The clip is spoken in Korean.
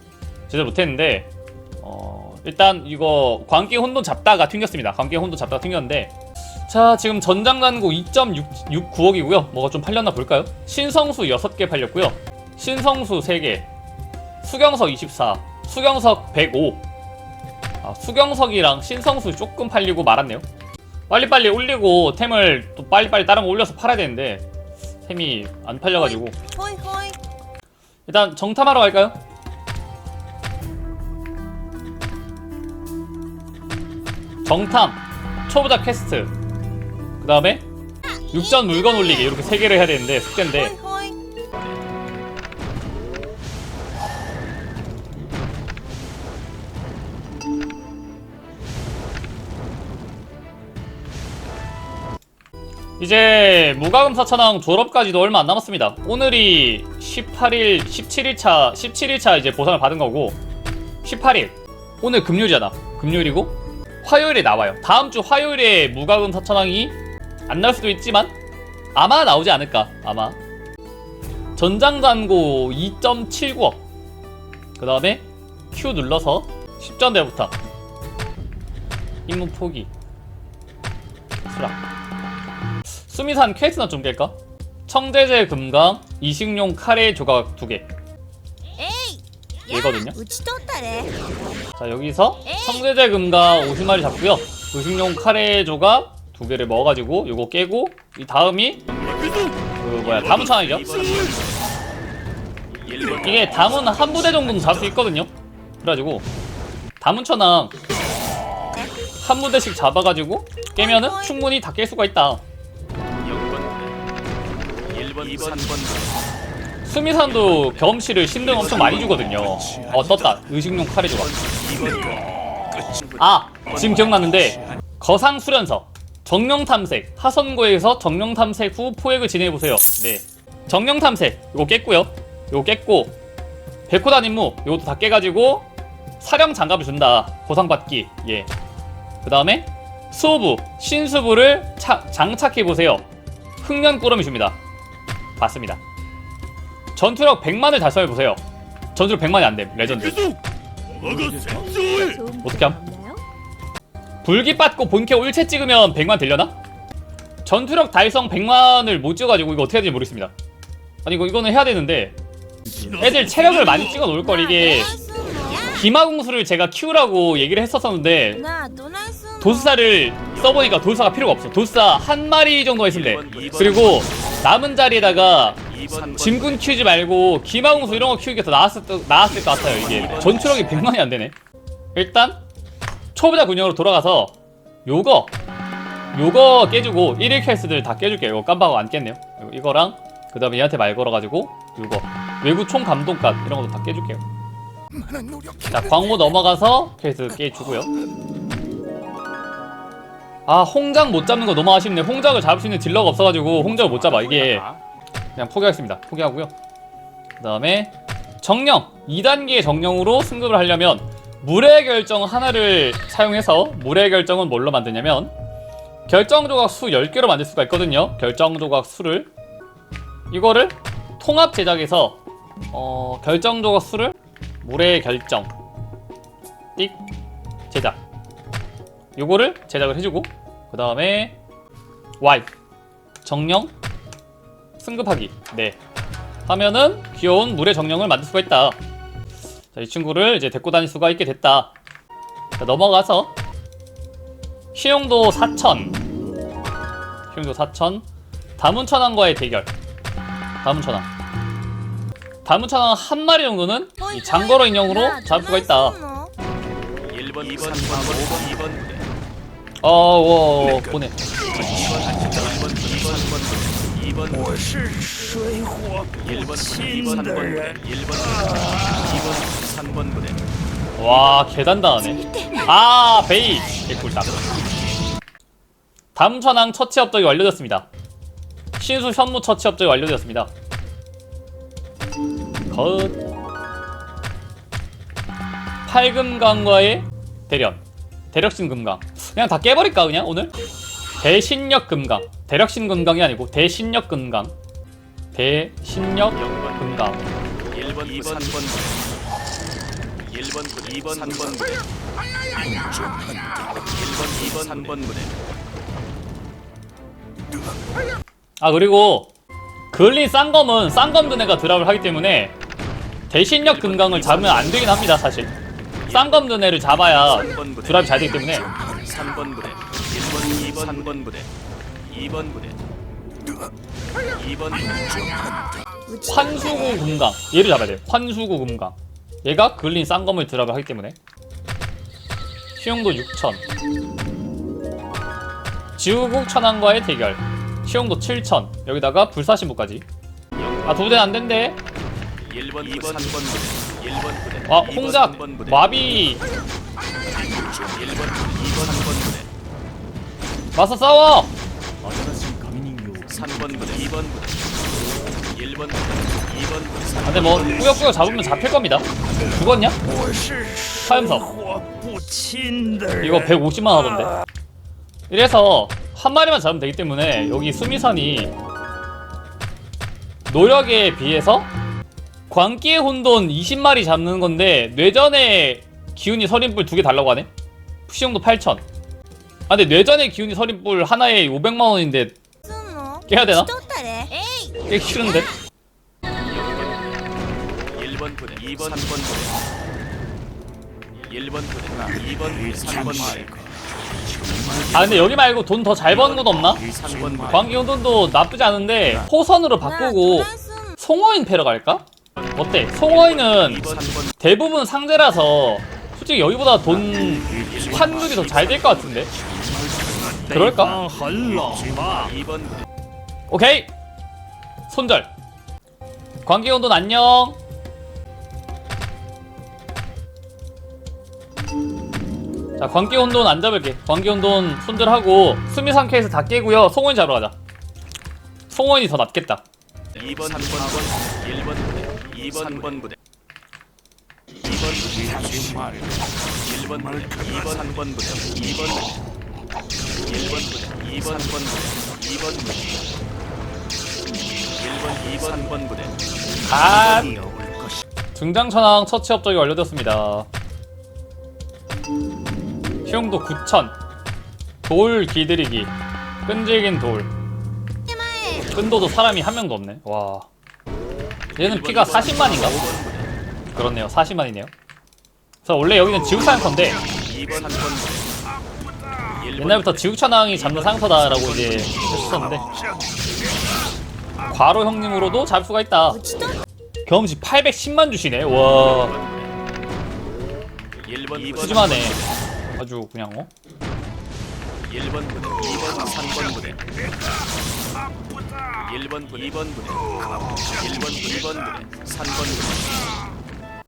제대로 못했는데 어 일단 이거 광기 혼돈 잡다가 튕겼습니다. 광기 혼돈 잡다가 튕겼는데. 자 지금 전장간고 2.69억이고요. 뭐가 좀 팔렸나 볼까요? 신성수 6개 팔렸고요. 신성수 3개 수경석 24 수경석 105 아, 수경석이랑 신성수 조금 팔리고 말았네요 빨리빨리 올리고 템을 또 빨리빨리 다른 거 올려서 팔아야 되는데 템이 안 팔려가지고. 호이 호이. 일단 정탐하러 갈까요? 정탐 초보자 퀘스트. 그 다음에 육전 물건 올리기 이렇게 세 개를 해야 되는데 숙제인데 이제 무과금 사천왕 졸업까지도 얼마 안 남았습니다. 오늘이 18일, 17일차, 17일차 이제 보상을 받은 거고 18일 오늘 금요일이잖아. 금요일이고 화요일에 나와요. 다음 주 화요일에 무과금 사천왕이 안 나올 수도 있지만 아마 나오지 않을까. 아마 전장단고 2.79억. 그 다음에 Q 눌러서 10전대부터 임무 포기 수락. 수미산 퀘스트나 좀 깰까? 청대제 금강 이식용 카레 조각 두 개. 에이 얘거든요. 자 여기서 청대제 금강 50마리 잡고요. 의식용 카레 조각 두 개를 먹어가지고 요거 깨고 이 다음이 그 뭐야 다문 천왕이죠? 이게 다문 한 부대 정도는 잡을 수 있거든요. 그래가지고 다문 천왕 한 부대씩 잡아가지고 깨면은 충분히 다 깰 수가 있다. 1번, 2번, 3번, 수미산도 경험치를 신등 엄청 많이 주거든요. 어 떴다. 의식용. 2번. 끝. 아 지금 기억났는데 거상 수련서 정령 탐색 하선고에서 정령 탐색 후 포획을 진행해 보세요. 네 정령 탐색 이거 깼고요. 이거 깼고 백호단 임무 이것도 다 깨가지고 사령 장갑을 준다. 보상 받기 예. 그 다음에 수호부 신수부를 차- 장착해 보세요. 흑면 꾸러미 줍니다. 받습니다. 전투력 100만을 달성해 보세요. 전투력 100만이 안 됨. 레전드. 어떻게 함? 불기 받고 본캐 올채 찍으면 100만 되려나? 전투력 달성 100만을 못 찍어가지고 이거 어떻게 해야 될지 모르겠습니다. 아니 이거 이거는 해야 되는데 애들 체력을 많이 찍어 놓을 걸 이게 기마공수를 제가 키우라고 얘기를 했었었는데 나 도수사를 써보니까 도수사가 필요가 없어. 도수사 한 마리 정도 있으면 돼. 그리고 남은 자리에다가 2번, 진군 키우지 말고 기마공수 이런 거 키우는 게 더 나았을, 나았을 것 같아요 이게. 전투력이 100만이 안 되네. 일단 초보자 군용으로 돌아가서 요거 요거 깨주고 1일 퀘스트들 다 깨줄게요. 이거 깜빡하고 안 깼네요. 이거- 이거랑 그 다음에 얘한테 말 걸어가지고 요거. 외구 총 감독관 이런 것도 다 깨줄게요. 자 광고 넘어가서 퀘스트 깨주고요 아 홍장 못 잡는 거 너무 아쉽네 홍장을 잡을 수 있는 딜러가 없어가지고 홍장을 못 잡아 이게 그냥 포기하겠습니다. 포기하고요. 그 다음에 정령 2단계 정령으로 승급을 하려면 물의 결정 하나를 사용해서 물의 결정은 뭘로 만드냐면 결정 조각 수 10개로 만들 수가 있거든요. 결정 조각 수를 이거를 통합 제작해서 어, 결정 조각 수를 물의 결정 띡 제작 요거를 제작을 해주고 그 다음에 Y. 정령 승급하기. 네. 하면은 귀여운 물의 정령을 만들 수가 있다. 자 이 친구를 이제 데리고 다닐 수가 있게 됐다. 자 넘어가서 희용도 4000 희용도 4000 다문천왕과의 대결. 다문천왕. 다문천왕 한 마리 정도는 이 장거로 인형으로 잡을 수가 있다. 1번, 2번, 3번, 5번, 2번, 어, 오, 오, 보내. 와, 계단 다하네. 아 베이! 개꿀다. 다음 천왕 처치 업적이 완료되었습니다. 신수 현무 처치 업적이 완료되었습니다. 컷. 8금강과의 대련. 대력신 금강. 그냥 다 깨버릴까 그냥 오늘? 대신력 금강 대력신 금강이 아니고 대신력 금강 대신력 금강 1번 2번 3번 부대 1번 부대 2번 3번 부대 1번 2번 3번 부대 아 그리고 그을린 쌍검은 쌍검 드네가 드랍을 하기 때문에 대신력 금강을 잡으면 안 되긴 합니다 사실. 쌍검 드네를 잡아야 3번 부대 드랍이 잘 되기 때문에 3번 부대 1번 2번 3번 부대 2번 부대 2번 부대. 환수구 금강. 얘를 잡아야 돼요. 환수구 금강. 얘가 그을린 쌍검을 드랍을 하기 때문에. 시용도 6000 지우국 천왕과의 대결. 시용도 7000 여기다가 불사신부까지. 아두 대는 안 된대. 1번 2번 3번 부대 1번 부대 와 2번, 홍작. 3번 부대. 마비. 1번 2번 맞서 싸워! 아, 근데 뭐 꾸역꾸역 잡으면 잡힐 겁니다. 죽었냐? 화염석. 이거 150만 하던데. 이래서 한 마리만 잡으면 되기 때문에 여기 수미산이 노력에 비해서 광기의 혼돈 20마리 잡는 건데 뇌전에 기운이 서린불 두 개 달라고 하네? 푸시형도 8천 아 근데 뇌전의 기운이 서린뿔 하나에 500만원인데 깨야 되나? 깨 싫은데? 1번 부대 2번 3번 부대 1번 부대 2번 3번 아 근데 여기 말고 돈 더 잘 버는 곳 없나? 광기용돈도 나쁘지 않은데 포선으로 바꾸고 송어인 패러 갈까? 어때? 송어인은 대부분 상대라서 솔직히 여기보다 돈 환율이 더 잘 될 것 같은데? 그럴까? 오케이! 손절! 관계온 돈 안녕! 자, 관계온 돈 안 잡을게. 관계온 돈 손절하고 수미 상태에서 다 깨고요. 송원이 잡으러 가자. 송원이 더 낫겠다. 2번, 3번, 4번, 1번 부대, 2번 부대. 3번 부대 2번 부대 1번 부대 2번 3번 부대 2번 부대 1번 부대 2번 3번 부대 2번 부대 1번 2번 3번 부대 아! 등장천왕 처치 업적이 완료되었습니다. 시용도 9000돌 기들이기. 끈질긴 돌. 끈도도 사람이 한 명도 없네. 와. 얘는 피가 40만인가? 그렇네요. 40만이네요 자 원래 여기는 지구차인 건데 옛날부터 지구천왕이 잡는 상터다라고 이제 했었는데 과로 형님으로도 잡을 수가 있다. 경험치 810만 주시네. 와. 수지만해 아주 그냥 어? 1번 부대, 2번, 3번 부대 1번 부대, 2번 부대 1번 부대, 2번 부대 3번 부대